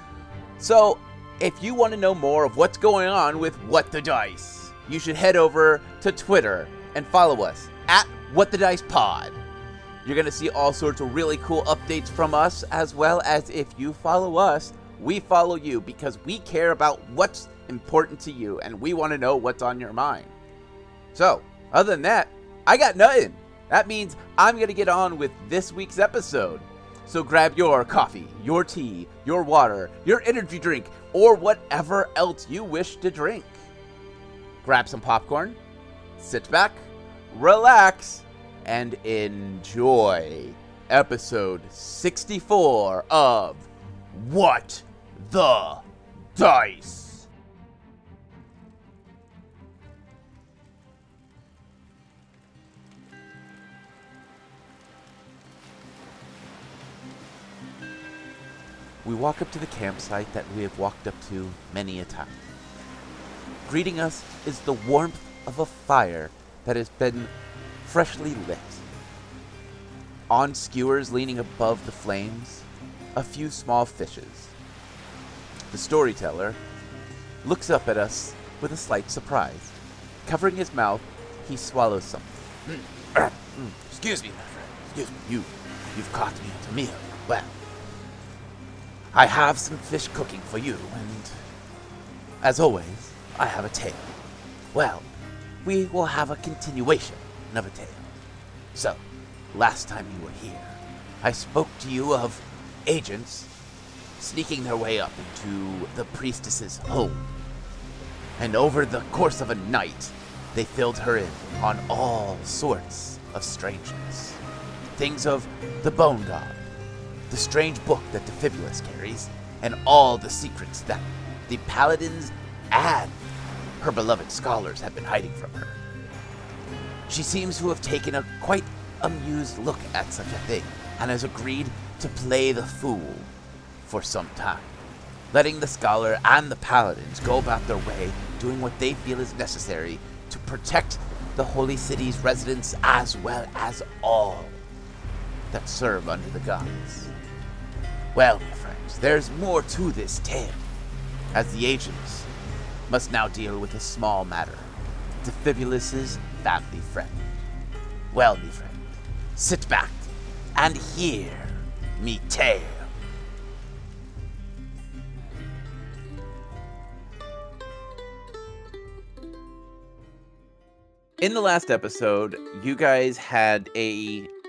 So, if you want to know more of what's going on with What the Dice, you should head over to Twitter and follow us at What the Dice Pod. You're going to see all sorts of really cool updates from us, as well as if you follow us, we follow you because we care about what's important to you and we want to know what's on your mind. So, other than that, I got nothing. That means I'm going to get on with this week's episode. So, grab your coffee, your tea, your water, your energy drink, or whatever else you wish to drink. Grab some popcorn, sit back, relax, and enjoy episode 64 of What the Dice. we walk up to the campsite that we have walked up to many a time. Greeting us is the warmth of a fire that has been freshly lit. On skewers leaning above the flames, a few small fishes. The storyteller looks up at us with a slight surprise. Covering his mouth, he swallows something. Excuse me, my friend. Excuse me. You, you've caught me at a meal. Well, I have some fish cooking for you, and as always, I have a tale. Well, we will have a continuation of a tale. So, last time you were here, I spoke to you of agents sneaking their way up into the priestess's home. And over the course of a night, they filled her in on all sorts of strangeness. Things of the bone god, the strange book that the Fibulus carries, and all the secrets that the Paladins and her beloved scholars have been hiding from her. She seems to have taken a quite amused look at such a thing and has agreed to play the fool for some time, letting the scholar and the Paladins go about their way, doing what they feel is necessary to protect the holy city's residents as well as all that serve under the gods. Well, my friends, there's more to this tale, as the agents must now deal with a small matter to Fibulus's family friend. Well, me friend, sit back and hear me tale. In the last episode, you guys had a